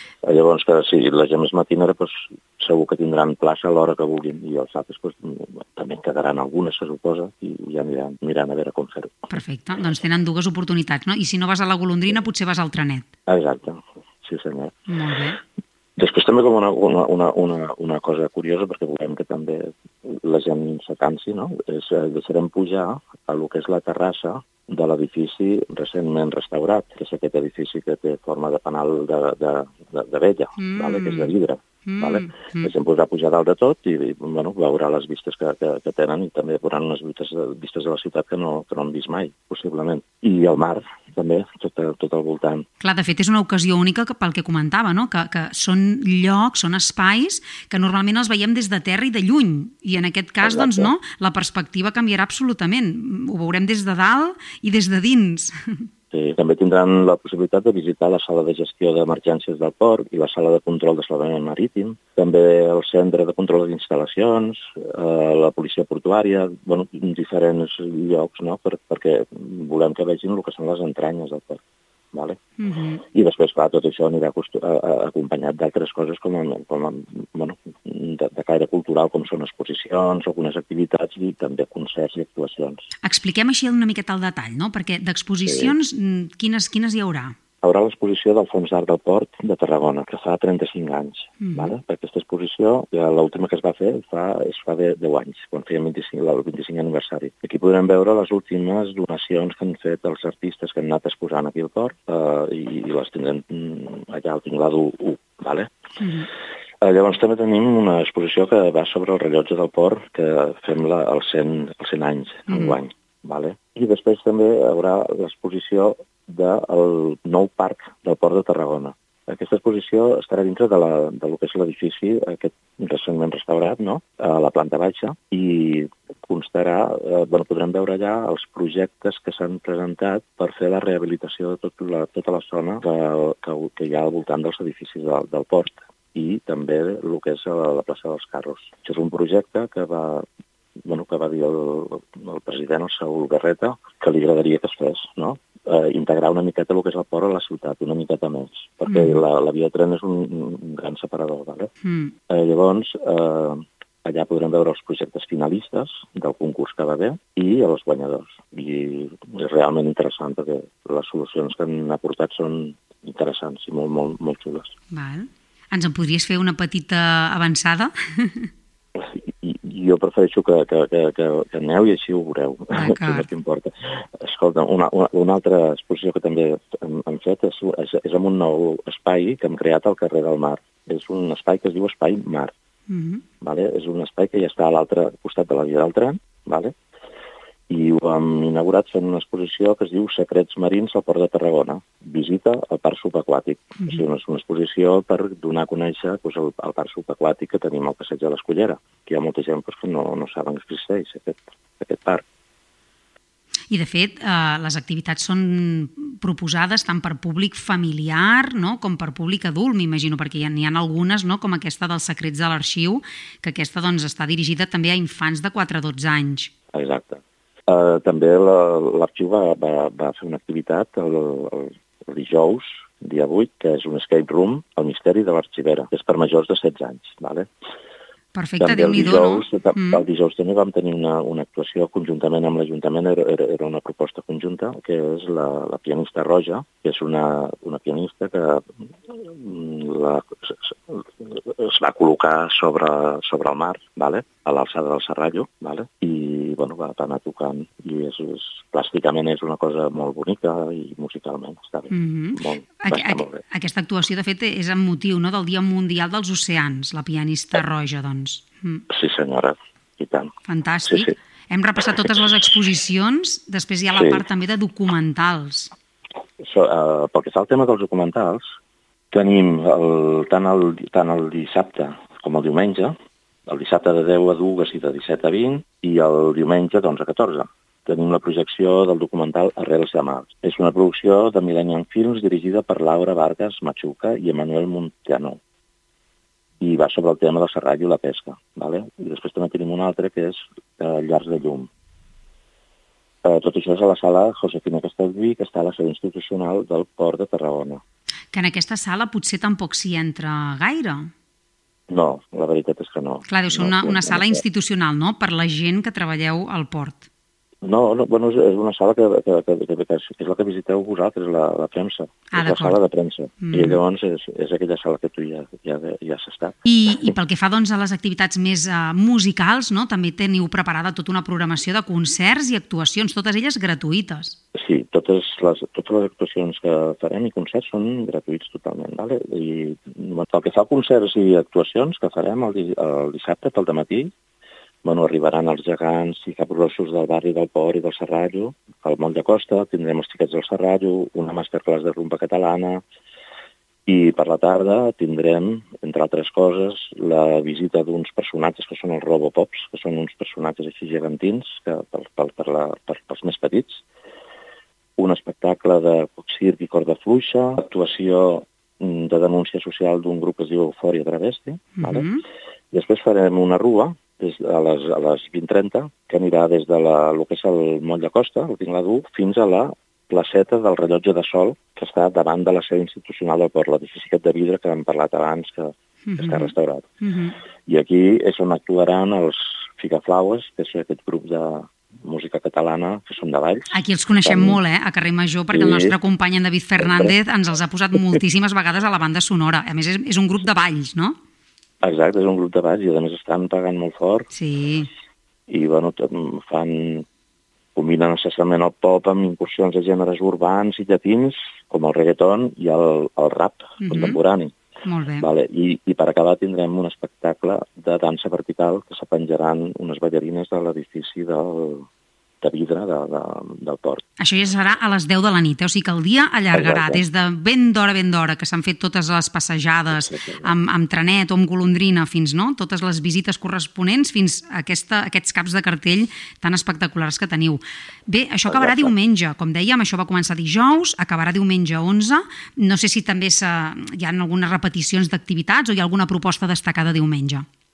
vale? Llavors, que si la gent és matinera, doncs, segur que tindran plaça a l'hora que vulguin, i els altres doncs, també quedaran algunes, se suposa, i ja aniran mirant a veure com fer-ho. Perfecte, doncs tenen dues oportunitats, no? I si no vas a la golondrina, potser vas al trenet. Exacte, sí senyor. Molt bé. Després també com una, una, una, una, cosa curiosa, perquè volem que també la gent s'acansi, no? És, eh, deixarem pujar a lo que és la terrassa de l'edifici recentment restaurat, que és aquest edifici que té forma de penal de, de, de, de vella, mm. vale? que és de vidre. Mm, vale? mm. Gent podrà pujar dalt de tot i bueno, veurà les vistes que, que, que tenen i també veuran unes vistes, vistes de la ciutat que no, que no han vist mai, possiblement. I el mar, també, tot, tot al voltant. Clar, de fet, és una ocasió única pel que comentava, no? que, que són llocs, són espais que normalment els veiem des de terra i de lluny. I en aquest cas, Exacte. doncs, no, la perspectiva canviarà absolutament. Ho veurem des de dalt i des de dins. Sí, també tindran la possibilitat de visitar la sala de gestió d'emergències del port i la sala de control de salvament marítim, també el centre de control d'instal·lacions, eh, la policia portuària, bueno, diferents llocs, no?, per, perquè volem que vegin el que són les entranyes del port. Vale? Uh -huh. I després, clar, tot això anirà acompanyat d'altres coses com, a, com a, bueno, de, de caire cultural, com són exposicions, algunes activitats i també concerts i actuacions. Expliquem així una miqueta el detall, no? Perquè d'exposicions, sí. quines, quines hi haurà? haurà l'exposició del Fons d'Art del Port de Tarragona, que fa 35 anys. Mm -hmm. vale? Per exposició, l'última que es va fer fa, es fa de 10 anys, quan feia el 25, el 25 aniversari. Aquí podrem veure les últimes donacions que han fet els artistes que han anat exposant aquí al port eh, i, i les tindrem mm, allà al tinglado 1. Vale? Mm -hmm. Eh, llavors també tenim una exposició que va sobre el rellotge del port, que fem la, el 100, els 100 anys, mm -hmm. enguany. Vale? I després també hi haurà l'exposició del nou parc del Port de Tarragona. Aquesta exposició estarà dintre de, la, de lo que és l'edifici aquest recentment restaurat, no? a la planta baixa, i constarà, eh, bueno, podrem veure allà els projectes que s'han presentat per fer la rehabilitació de tot la, tota la zona que, que, que hi ha al voltant dels edificis del, del port i també el que és la, la plaça dels Carros. Això és un projecte que va, bueno, que va dir el, el president, el Saúl Garreta, que li agradaria que es fes, no? Eh, integrar una miqueta el que és el port a la ciutat, una miqueta més, perquè mm. la, la via de tren és un, un gran separador. Vale? Mm. Eh, llavors, eh, allà podrem veure els projectes finalistes del concurs que va haver i els guanyadors. I és realment interessant perquè les solucions que han aportat són interessants i molt, molt, molt xules. Val. Ens en podries fer una petita avançada? jo prefereixo que, que, que, que, que aneu i així ho veureu, que no t'importa. Escolta, una, una, una altra exposició que també hem, hem fet és, és, és en un nou espai que hem creat al carrer del Mar. És un espai que es diu Espai Mar. Mm -hmm. vale? És un espai que ja està a l'altre costat de la via del tren, vale? I ho hem inaugurat fent una exposició que es diu Secrets Marins al Port de Tarragona, visita al parc subaquàtic. Mm -hmm. o sigui, una, una exposició per donar a conèixer doncs, el, el parc subaquàtic que tenim al passeig de l'Escollera, que hi ha molta gent doncs, que no, no saben que existeix aquest, aquest parc. I, de fet, eh, les activitats són proposades tant per públic familiar no? com per públic adult, m'imagino, perquè n'hi ha, ha algunes, no? com aquesta dels secrets de l'arxiu, que aquesta doncs, està dirigida també a infants de 4 a 12 anys. Exacte. Uh, també l'arxiu va, va, va fer una activitat el, el, el dijous, dia 8, que és un escape room, el misteri de l'arxivera, que és per majors de 16 anys. Vale? Perfecte, déu nhi no? Mm. El dijous també vam tenir una, una actuació conjuntament amb l'Ajuntament, era, era, era una proposta conjunta, que és la, la pianista Roja, que és una, una pianista que la, es va col·locar sobre, sobre el mar, vale? a l'alçada del Serrallo, vale? i bueno, va, anar tocant. I és, és, plàsticament és una cosa molt bonica i musicalment està bé. Mm -hmm. molt, Aqu molt bé. Aquesta actuació, de fet, és amb motiu no, del Dia Mundial dels Oceans, la pianista. Roja, doncs. Mm. Sí, senyora, i tant. Fantàstic. Sí, sí. Hem repassat totes les exposicions, després hi ha la sí. part també de documentals. So, uh, pel que fa al tema dels documentals, tenim el, tant, el, tant el dissabte com el diumenge, el dissabte de 10 a 2 i de 17 a 20 i el diumenge d'11 a 14. Tenim la projecció del documental Arrels de Mar. És una producció de Millennium Films dirigida per Laura Vargas Machuca i Emmanuel Montiano i va sobre el tema del serrall i la pesca. Vale? I després també tenim un altre que és eh, Llars de Llum. Eh, tot això és a la sala Josefina Castellví, que està a la seu institucional del Port de Tarragona. Que en aquesta sala potser tampoc s'hi entra gaire. No, la veritat és que no. Clar, deu ser no, una, una sala institucional, no?, per la gent que treballeu al port. No, no bueno, és una sala que, que, que, que, que és la que visiteu vosaltres, la, la premsa. Ah, és la sala de premsa. Mm. I llavors és, és aquella sala que tu ja, ja, ja has estat. I, I pel que fa doncs, a les activitats més uh, musicals, no? també teniu preparada tota una programació de concerts i actuacions, totes elles gratuïtes. Sí, totes les, totes les actuacions que farem i concerts són gratuïts totalment. Vale? I pel que fa a concerts i actuacions que farem el, el dissabte pel matí, bueno, arribaran els gegants i capgrossos del barri del Port i del Serrallo, al Moll de Costa, tindrem els xiquets del Serrallo, una masterclass de rumba catalana, i per la tarda tindrem, entre altres coses, la visita d'uns personatges que són els Robopops, que són uns personatges així gegantins que, per, per, per la, per, pels més petits, un espectacle de circ i corda fluixa, actuació mm, de denúncia social d'un grup que es diu Eufòria Travesti, mm -hmm. vale? després farem una rua des a les, a les 20.30, que anirà des de la, el que és el moll de costa, el Tingladu, fins a la placeta del rellotge de sol que està davant de la seu institucional del port, l'edifici de vidre que hem parlat abans, que, que Mhm. està restaurat. Uh -huh. I aquí és on actuaran els Figaflaues, que és aquest grup de música catalana que són de Valls. Aquí els coneixem Tant. molt, eh, a Carrer Major, perquè el Sí. nostre company en David Fernández ens els ha posat moltíssimes vegades a la banda sonora. A més, és, és un grup de balls, no? Exacte, és un grup de Valls i a més estan pagant molt fort Sí. i bueno, tot- fan combinen necessàriament el pop amb incursions de gèneres urbans i llatins, com el reggaeton i el, el rap Mhm. contemporani. Molt bé. Vale. I, I per acabar tindrem un espectacle de dansa vertical que s'apenjaran unes ballarines de l'edifici del, de vidre de, de, del port. Això ja serà a les 10 de la nit, eh? o sigui que el dia allargarà Exacte. des de ben d'hora, ben d'hora, que s'han fet totes les passejades Exacte. amb, amb trenet o amb golondrina, fins no? totes les visites corresponents, fins a aquesta, aquests caps de cartell tan espectaculars que teniu. Bé, això acabarà Exacte. diumenge, com dèiem, això va començar dijous, acabarà diumenge 11, no sé si també hi ha algunes repeticions d'activitats o hi ha alguna proposta destacada diumenge.